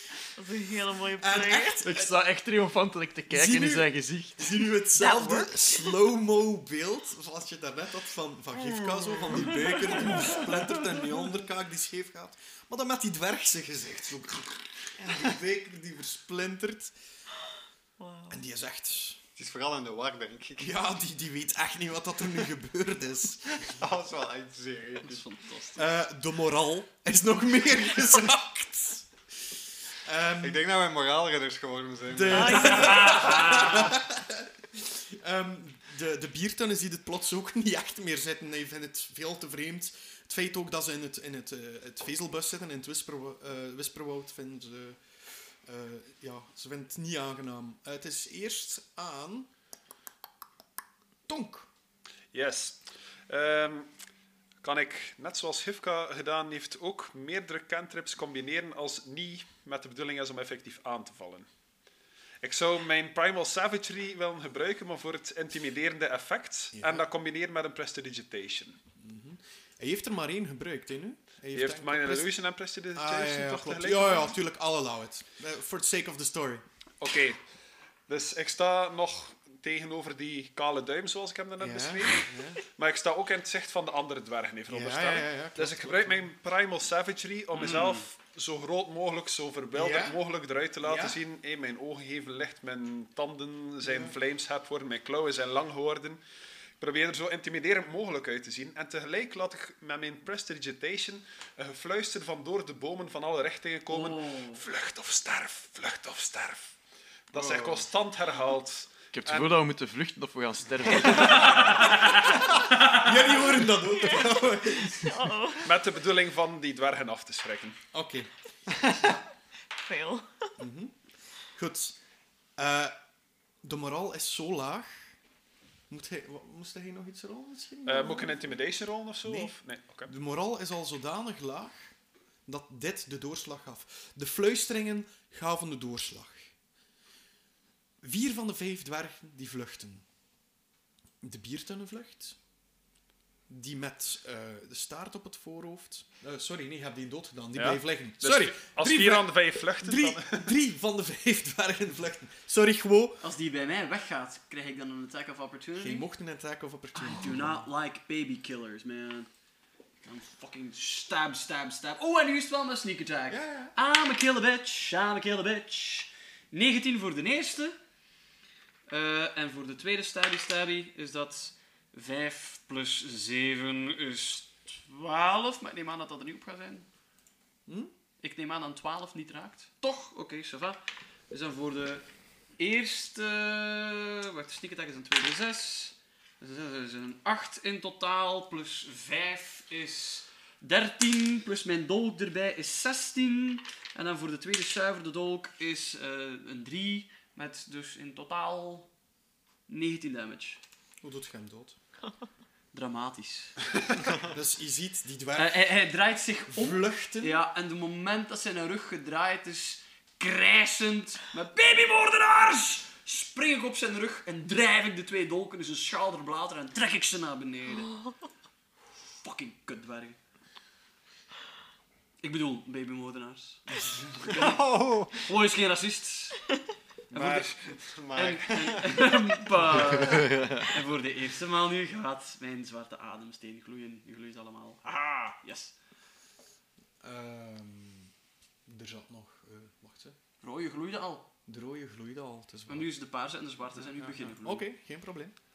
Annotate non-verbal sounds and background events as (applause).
Dat is een hele mooie En plek. echt, Ik sta echt triomfantelijk te kijken nu- in zijn (laughs) gezicht. zie nu hetzelfde slow-mo beeld Nou, zoals je daarnet had van, van Gifka, zo, van die beker die splattert en die onderkaak die scheef gaat. Maar dan met die dwergse gezicht. Zo. En die beker die versplintert. Wauw. En die is echt... Het is vooral in de war, denk ik. Ja, die, die weet echt niet wat dat er (laughs) nu gebeurd is. Dat is wel echt serieus. Dat is fantastisch. Eh, de moraal is nog meer gezakt. Ehm, Ik denk dat wij moraalridders geworden zijn. de, (laughs) Ehm, de, de biertunnen ziet het plots ook (laughs) niet echt meer zitten. Hij vindt het veel te vreemd. Het feit ook dat ze in het, in het, eh, het vezelbus zitten, in het Wisperwo- eh, Wisperwoud, vinden ze... eh, ja, ze vindt het niet aangenaam. Eh, het is eerst aan... Tonk. Yes. Ehm, kan ik, net zoals Hivka gedaan heeft, ook meerdere cantrips combineren als niet met de bedoeling is om effectief aan te vallen. Ik zou mijn Primal Savagery willen gebruiken, maar voor het intimiderende effect. Ja. En dat combineer met een Prestidigitation. Hij heeft er maar één gebruikt, hè, nu? Hij Je heeft enkel Minor pres- Illusion en Ah, Prestidigitation ja, ja, toch klopt. tegelijk? Ja, ja, natuurlijk, all allow it. Eh, For the sake of the story. Oké. Dus ik sta nog tegenover die kale duim, zoals ik hem daarnet Ja, beschreef. Maar ik sta ook in het zicht van de andere dwergen, even veronderstel ik. ja, ja, klopt, Mm. dus ik gebruik mijn Primal Savagery om mezelf zo groot mogelijk, zo verbeeldend Ja. mogelijk eruit te laten Ja. zien. Hey, mijn ogen geven licht, mijn tanden zijn vlijmscherp geworden, mijn klauwen zijn lang geworden. Ik probeer er zo intimiderend mogelijk uit te zien. En tegelijk laat ik met mijn Prestidigitation een gefluister van door de bomen van alle richtingen komen. Oh. Vlucht of sterf, vlucht of sterf. Dat zij constant herhaalt. Ik heb het gevoel dat we moeten vluchten of we gaan (laughs) sterven. Jullie horen dat ook. (laughs) Oké. Met de bedoeling van die dwergen af te schrikken. Veel. Goed. Eh, de moraal is zo laag. Moet hij, wa- moest hij nog iets rollen misschien? Eh, moet ik een intimidation rollen of zo? Nee. Of? nee oké. De moraal is al zodanig laag dat dit de doorslag gaf. De fluisteringen gaven de doorslag. Vier van de vijf dwergen die vluchten. De biertunnenvlucht. Die met eh, de staart op het voorhoofd. Eh, sorry, nee, ik heb die dood gedaan. Die Ja. bleef liggen. Dus Sorry. Als drie, vier vlug- aan de vijf vluchten, drie, dan... drie van de vijf dwergen vluchten. Sorry, gewoon. Als die bij mij weggaat, krijg ik dan een attack of opportunity? Geen mocht een attack of opportunity. I do not like baby killers, man. I'm fucking stab, stab, stab. Oh, en nu is het wel mijn sneak attack. Ja, ja. I'm a killer bitch, I'm a killer bitch. 19 voor de eerste. Eh, en voor de tweede stabby stabby is dat 5 plus 7 is 12. Maar ik neem aan dat dat er niet op gaat zijn. Hm? Ik neem aan dat een 12 niet raakt. Toch? Oké, ça va. Dus dan voor de eerste... Wacht, sneak attack is een 2 d 6. Dus dat is een 8 in totaal, plus 5 is 13, plus mijn dolk erbij is 16. En dan voor de tweede zuiver, de dolk, is eh, een 3, met dus in totaal 19 damage. Hoe doet je hem dood? (laughs) Dramatisch. Dus je ziet die Hij- dwerg hij, hij draait zich om. vluchten. Ja, en het moment dat zijn rug gedraaid is, krijsend, met babymoordenaars, spring ik op zijn rug en drijf ik de twee dolken in zijn schouderbladen en trek ik ze naar (laughs) beneden. Fucking kutdwergen. Ik bedoel, babymoordenaars. Gewoon is geen racist. Maar, En, en- bah. en voor de eerste maal nu gaat mijn zwarte ademsteen gloeien. Nu gloeit allemaal. Haha, yes. Ehm, er zat nog... eh, wacht, hè. Rooie gloeide al. De rode gloeide al. Het is Maar wel- nu is de paarse en de zwarte zijn nu beginnen Oké, gloeien. geen probleem.